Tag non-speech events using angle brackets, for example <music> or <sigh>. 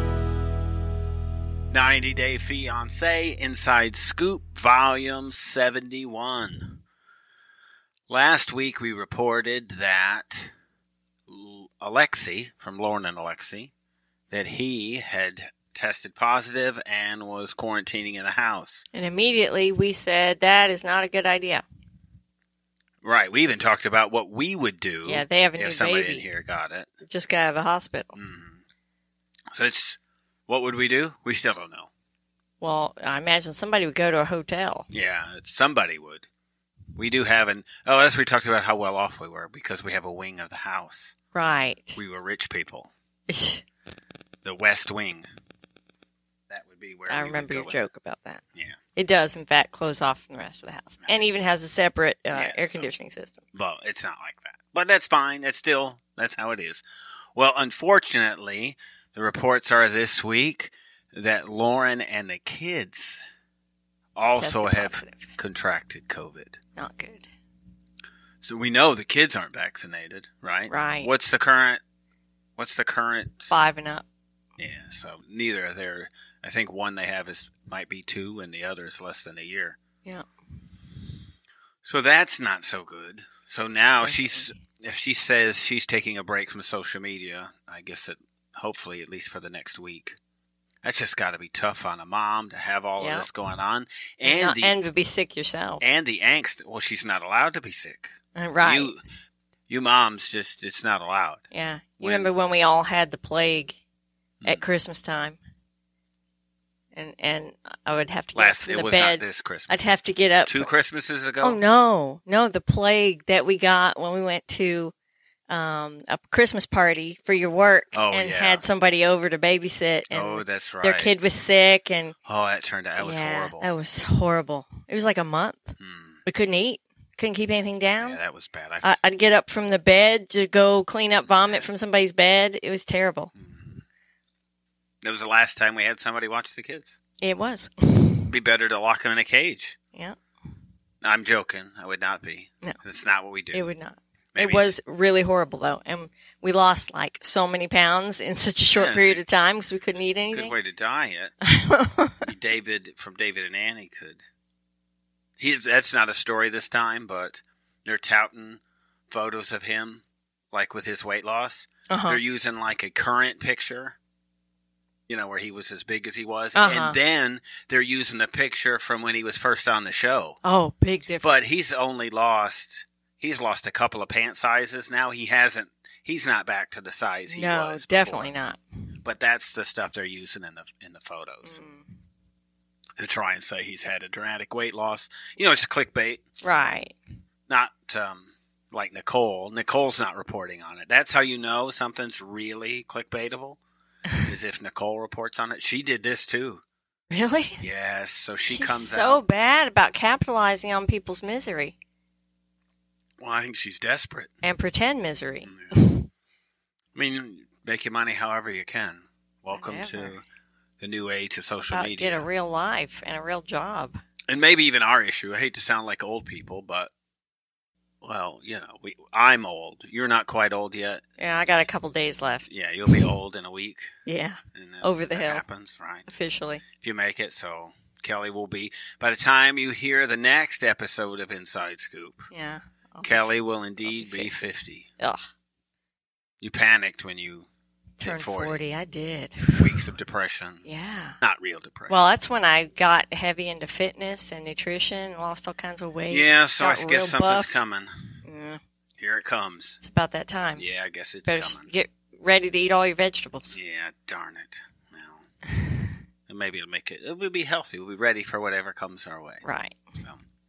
90 Day Fiance Inside Scoop, Volume 71. Last week we reported that L- Alexei, from Lauren and Alexei, that he had tested positive and was quarantining in the house. And immediately we said that is not a good idea. Right, we even talked about what we would do Yeah, they have a new if somebody baby. in here got it. Just got out of the hospital. Mhm. So it's what would we do? We still don't know. Well, I imagine somebody would go to a hotel. Yeah, it's- somebody would. We do have an oh, that's we talked about how well off we were because we have a wing of the house. Right. <laughs> We were rich people. The West Wing. That would be where I we would remember go your with- joke about that. Yeah. It does, in fact, close off from the rest of the house and even has a separate uh, Yeah, air so- conditioning system. Well, it's not like that. But that's fine. That's still that's how it is. Well, unfortunately, the reports are this week that Lauren and the kids also Tested have positive. contracted COVID. Not good. So we know the kids aren't vaccinated, right? Right. What's the current? What's the current? Five and up. Yeah. So neither are there. I think one they have is might be two, and the other is less than a year. Yeah. So that's not so good. So now Okay. she's if she says she's taking a break from social media, I guess that hopefully at least for the next week. That's just got to be tough on a mom to have all Yeah. of this going on, and And, not, the and would be sick yourself. and the angst. Well, she's not allowed to be sick. Uh, right. You, you moms just it's not allowed. yeah. You when- remember when we all had the plague at Mm. Christmas time? And and I would have to get up Last from it the was bed. not this Christmas. I'd have to get up. Two fr- Christmases ago. Oh no, no, the plague that we got when we went to um, a Christmas party for your work Oh, and yeah. had somebody over to babysit, and Oh, that's right. their kid was sick, and Oh, that turned out that was yeah, oh, horrible. That was horrible. It was like a month. Hmm. We couldn't eat, couldn't keep anything down. Yeah, that was bad. I, I, I'd get up from the bed to go clean up vomit Yeah. from somebody's bed. It was terrible. Hmm. That was the last time we had somebody watch the kids. It was. <laughs> Be better to lock them in a cage. Yeah, I'm joking. I would not be. No. That's not what we do. it would not. Maybe it was really horrible though, and we lost like so many pounds in such a short Yeah, it's period a- of time because we couldn't eat it's a good anything. way to die <laughs> it. David from David and Annie could. He that's not a story this time, but they're touting photos of him, like with his weight loss. uh-huh. They're using like a current picture, you know, where he was as big as he was, Uh-huh. and then they're using the picture from when he was first on the show. Oh, big difference. But he's only lost he's lost a couple of pant sizes now. He hasn't. He's not back to the size he no, was. before. definitely not. But that's the stuff they're using in the in the photos Mm, to try and say he's had a dramatic weight loss. You know, it's clickbait. Right. <laughs> Not um, like Nicole. Nicole's not reporting on it. That's how you know somethinging's really clickbaitable. is if Nicole reports on it. She did this too. Really? Yes. So she She's comes so out. bad about capitalizing on people's misery Well, I think she's desperate. and pretend misery. Mm, I mean, make your money however you can. Welcome to Whatever. the new age of social About to media. get a real life and a real job. and maybe even our issue. I hate to sound like old people, but well, you know, we I'm old. You're not quite old yet. Yeah, I got a couple days left. Yeah, you'll be old in a week. Yeah, And then Over the that hill. happens, right? officially. If you make it, so Kelly will be. By the time you hear the next episode of Inside Scoop, Yeah. I'll be- Kelly will indeed be be fifty. Ugh, You panicked when you hit turned 40. 40. I did. Weeks of depression, Yeah. not real depression. Well, that's when I got heavy into fitness and nutrition, lost all kinds of weight. yeah, so I got real guess something's buff. coming. Yeah, Here it comes. it's about that time. Yeah, I guess it's Better s- coming. get ready to eat all your vegetables. Yeah, darn it. <laughs> Well, and maybe it'll make it. We'll be healthy. We'll be ready for whatever comes our way. Right. So,